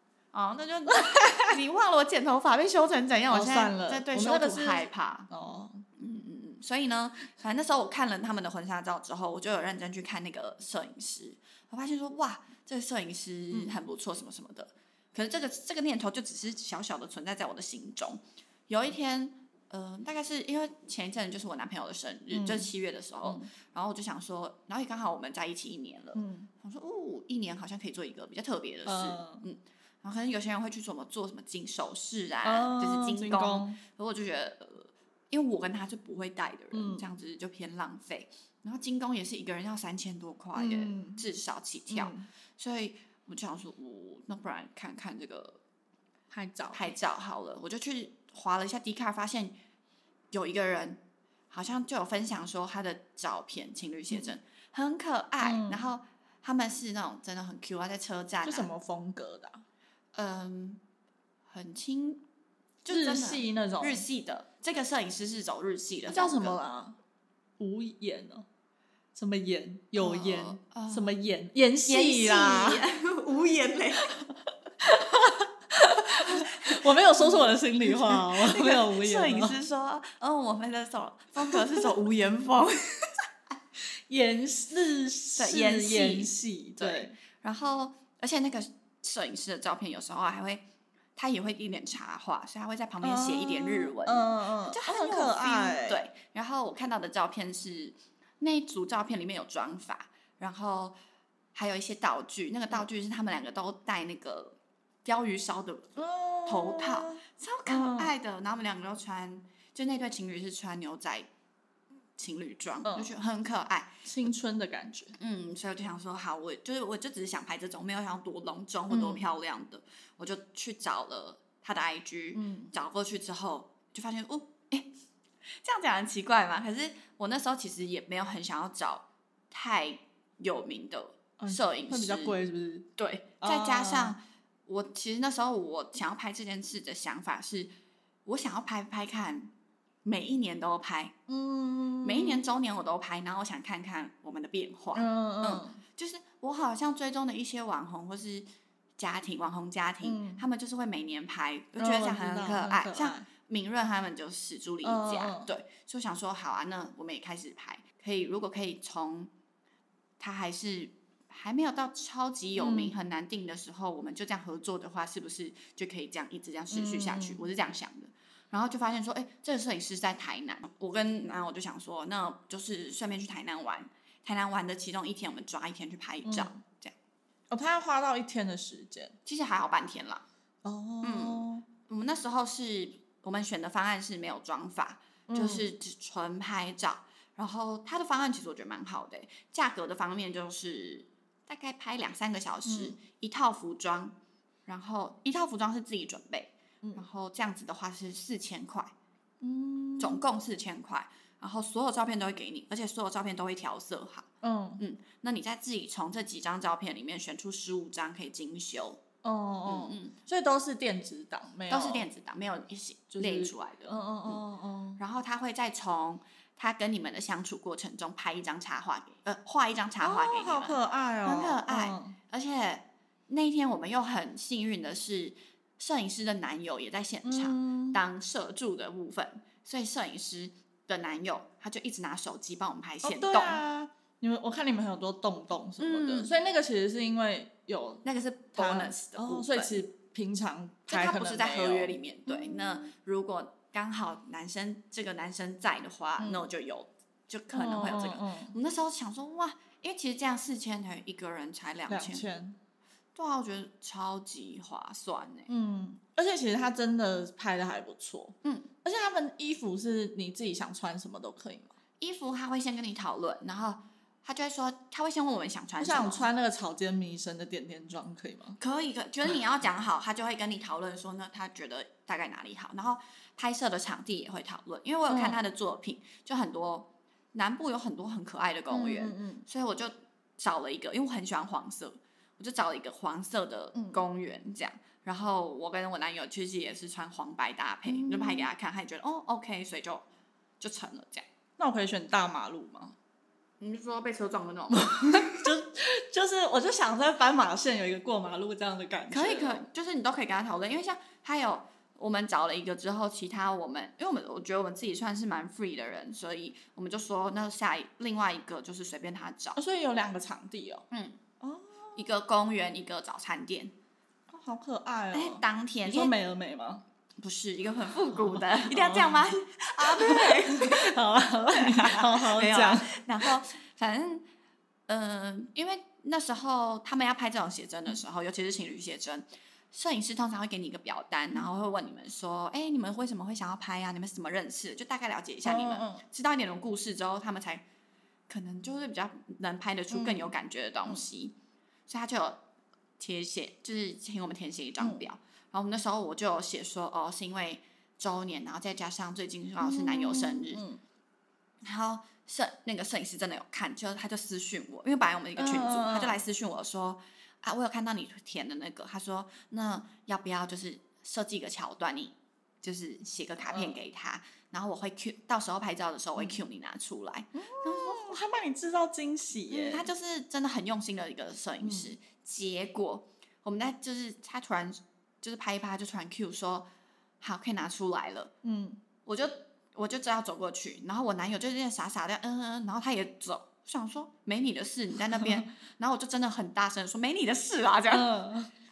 哦，那就 你忘了我剪头发被修成怎样？哦我现在算了在对我修们那个图是害怕。哦，所以呢，反正那时候我看了他们的婚纱照之后，我就有认真去看那个摄影师，我发现说哇，这个摄影嗯师很不错，什么什么的。可是这个这个念头就只是小小的存在在我的心中。有一天，呃，大概是因为前一阵就是我男朋友的生日，嗯就是七月的时候，然后我就想说，然后也刚好我们在一起一年了，嗯我说哦，一年好像可以做一个比较特别的事，嗯嗯。然后可能有些人会去做什么做什么金首饰啊，哦就是精工，工可我就觉得，呃，因为我跟他是不会带的人，嗯这样子就偏浪费。然后精工也是一个人要三千多块耶，嗯至少起跳，嗯所以我就想说，我、那不然看看这个拍照，拍照好了，我就去划了一下 d 卡，发现有一个人好像就有分享说他的照片，情侣写真、很可爱，嗯然后他们是那种真的很 Q 啊，在车站、啊，就什么风格的啊？嗯，很轻，就真日的系那种，日系的，这个摄影师是走日系的风那格，哦叫什么啊？无眼哦，什么眼？有眼哦？呃什么眼？演戏啦！演戏， 无言嘞。 我没有说出我的心里话 哦，我没有无摄眼影哦。师说：“嗯，我们的走风格是走无言 风。演日式演戏演戏，对对，然后，而且那个摄影师的照片有时候还会，他也会一点插画，所以他会在旁边写一点日文，嗯嗯，就哦很有可 feel，爱。对，然后我看到的照片是那一组照片里面有妆法，然后还有一些道具，那个道具是他们两个都戴那个鲷鱼烧的哦嗯头套超可爱的。然后我们两个都穿就那对情侣是穿牛仔情侣装，嗯就觉得很可爱。青春的感觉。嗯，所以我就想说，好，我就是我就只是想拍这种，没有想要多隆重或多嗯漂亮的，我就去找了他的 IG，、嗯找过去之后就发现，哦，哎、这样讲很奇怪嘛。可是我那时候其实也没有很想要找太有名的嗯摄影师，会比较贵是不是？对，再加上啊我其实那时候我想要拍这件事的想法是，我想要拍拍看，每一年都拍，嗯每一年周年我都拍，然后我想看看我们的变化。嗯嗯嗯就是我好像追踪的一些网红或是家庭网红家庭，嗯他们就是会每年拍，我嗯，觉得这我样知道可爱。很像敏润他们就是朱莉一家，嗯嗯嗯对，所以我想说好啊，那我们也开始拍，可以如果可以从他还是还没有到超级有名、嗯很难定的时候，我们就这样合作的话，是不是就可以这样一直这样持续下去？嗯我是这样想的。然后就发现说，哎，这个摄影师在台南，我跟男友就想说，那就是顺便去台南玩。台南玩的其中一天，我们抓一天去拍照，嗯这样哦，他要花到一天的时间其实还好半天啦。哦，我们那时候是我们选的方案是没有妆法，就嗯是只纯拍照。然后它的方案其实我觉得蛮好的欸、价格的方面就是大概拍两三个小时、嗯一套服装，然后一套服装是自己准备，嗯然后这样子的话是四千块，嗯总共四千块。然后所有照片都会给你，而且所有照片都会调色好。嗯那你再自己从这几张照片里面选出十五张可以精修，哦哦，嗯所以都是电子档，没有都是电子档，没有一起就是列出来的。嗯嗯嗯嗯然后他会再从他跟你们的相处过程中拍一张插画给，呃，画一张插画给哦，你好们。可爱哦，很可爱嗯而且那一天我们又很幸运的是，摄影师的男友也在现场、嗯当摄助的部分，所以摄影师的男友他就一直拿手机帮我们拍哦现动。对啊，你们我看你们很多洞洞什么的，嗯所以那个其实是因为有那个是它 bonus 的部分，哦，所以其实平常就拍他可不能是在没合有约里面。对，那嗯如果刚好男生这个男生在的话，嗯那我就有，就可能会有这个。嗯嗯我那时候想说哇，因为其实这样四千等于一个人才两两千，千，对啊，我觉得超级划算呢。欸嗯，而且其实他真的拍的还不错，嗯，而且他们衣服是你自己想穿什么都可以吗？衣服他会先跟你讨论，然后他就会说，他会先问我们想我穿什么。想穿那个草间弥生的点点装可以吗？可以，可觉得你要讲好，他就会跟你讨论说呢，他觉得大概哪里好，然后拍摄的场地也会讨论，因为我有看嗯他的作品，就很多南部有很多很可爱的公园，嗯嗯所以我就找了一个，因为我很喜欢黄色，我就找了一个黄色的嗯公园这样。然后我跟我男友其实也是穿黄白搭配，嗯就拍给他看，他也觉得哦 OK，所以就就成了这样。那我可以选大马路吗？ 你是说被车撞的那 种吗？就是我就想在斑马线有一个过马路这样的感觉，可以，可以，就是你都可以跟他讨论，因为像还有我们找了一个之后，其他我们，因为我们我觉得我们自己算是蛮 free 的人，所以我们就说那下一另外一个就是随便他找哦，所以有两个场地哦，一个公园，一个早餐店。哦好可爱哎、哦。当天你因说为美而美吗？ 不是一个很复古的，一定要这样吗？啊，对。好了啊 好了，你好好没有讲啊。 然后反正，嗯、因为那时候他们要拍这种写真的时候，尤其是情侣写真，摄影师通常会给你一个表单，然后会问你们说：“哎、你们为什么会想要拍呀、你们是怎么认识的？”就大概了解一下你们，嗯嗯知道一点点故事之后，他们才可能就是比较能拍得出嗯更有感觉的东西，所以他就有填写，就是请我们填写一嗯张表。然后我们那时候我就有写说：“哦，是因为周年，然后再加上最近刚好是男友生日，嗯然后摄那个摄影师真的有看，就他就私讯我，因为本来我们一个群组，嗯嗯嗯他就来私讯我说啊，我有看到你填的那个，他说那要不要就是设计一个桥段，你就是写个卡片嗯给他，然后我会 Q，到时候拍照的时候我会 Q 你拿出来。哦他帮你制造惊喜嗯耶，他就是真的很用心的一个摄影嗯师。结果我们在就是他突然就是拍一拍，他就突然 Q 说好可以拿出来了。嗯，我就我就知道走过去，然后我男友就在那傻傻的，嗯嗯，嗯，然后他也走，我想说没你的事，你在那 边，然后我就真的很大声地说没你的事啊这样，嗯，